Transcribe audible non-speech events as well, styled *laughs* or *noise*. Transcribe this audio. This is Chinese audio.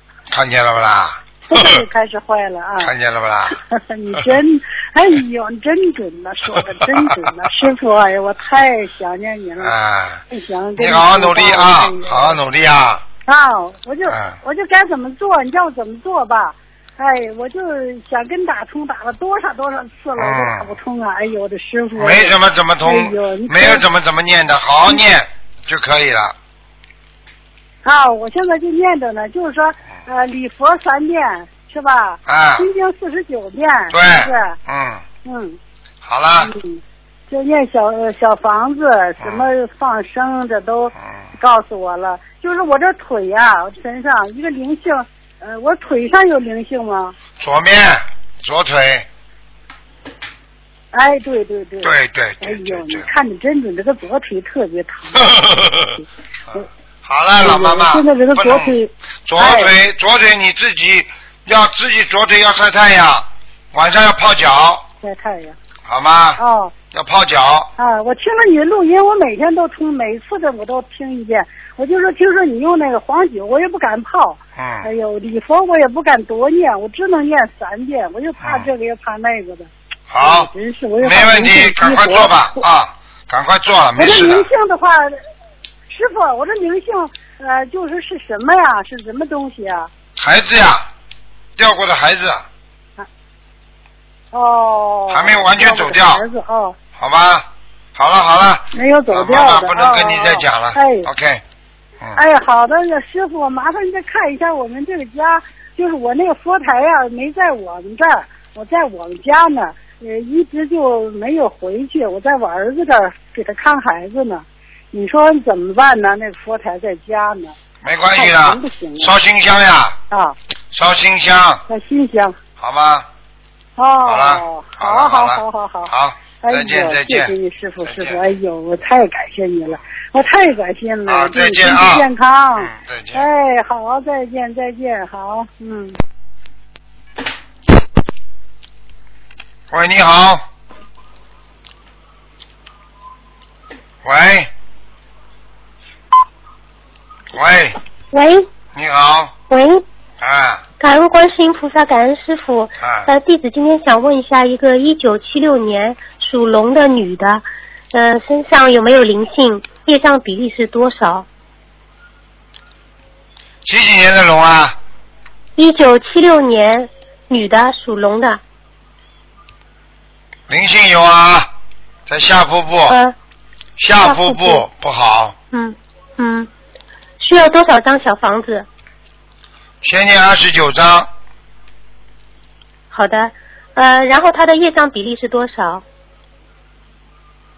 看见了不 *laughs* 啦？现嗯在就开始坏了啊！看见了不啦？ *laughs* 你真，哎呦，你真准呐，说的真准呐，师傅，哎呀，我太想念您了，啊。太想跟你好好努力啊，说好话好了努力啊！哎呦啊，我就嗯我就该怎么做，你叫我怎么做吧。哎，我就想跟打通，打了多少多少次了，我都打不通啊！哎呦，我的师傅，嗯没什么怎么哎通呦你，没有真怎么怎么念的，好好念就可以了。啊，我现在就念着呢，就是说，呃，礼佛三遍是吧？啊心经四十九遍，对啊是不是？，嗯，嗯好了，嗯，就念小呃小房子，什么放生这都嗯告诉我了。就是我这腿呀、我身上一个灵性，呃，我腿上有灵性吗？左面左腿，哎，对对对对。对哎对呦对，你对。看的真准，这个左腿特别 *laughs* 疼。嗯 *laughs* 好了，老妈妈，哎现在这个不左能腿，哎左腿左腿你自己要自己左腿要晒太阳，晚上要泡脚，晒太阳。好吗？哦，要泡脚，啊，我听了你的录音，我每天都听，每次的我都听一遍。我就说，听说你用那个黄酒，我也不敢泡。哎嗯，呦，礼佛我也不敢多念，我只能念三遍，我就怕这个，又怕那个的。啊哎好，真是我又怕没问灵题，性赶快激活做吧啊，赶快做了，我没这事灵的。性的话，师傅，我这灵性呃，就是是什么呀？是什么东西啊？孩子呀，掉过的孩子，哦，还没有完全走掉孩子哦，好吧？好了好了，没有走老掉妈啊妈的。不能跟你再讲了。哦哦哦哎， OK，嗯，哎，好的，师傅，麻烦你再看一下我们这个家，就是我那个佛台呀、没在我们这儿，我在我们家呢，呃，一直就没有回去，我在我儿子这儿给他看孩子呢。你说怎么办呢？那佛台在家呢，没关系太的长不行了，烧新香呀，啊，烧新香，在新乡。好吗？哦，好了，好了，好好了，好好好好，哎呦再见，再见谢谢，你师傅，再师见傅，哎呦，我太感谢你了，我太感谢了，啊祝你再见身啊体健康，嗯，再见。哎，好，再见，再见，好，嗯。喂，你好。喂。喂，喂你好，喂，啊感恩观世音菩萨，感恩师傅。啊，呃，弟子今天想问一下，一个一九七六年属龙的女的，呃，身上有没有灵性？业障比例是多少？几几年的龙啊？一九七六年女的属龙的，灵性有啊，在下腹部，呃，下下腹腹部不好，嗯嗯，需要多少张小房子？先念二十九章，好的，呃，然后她的业障比例是多少？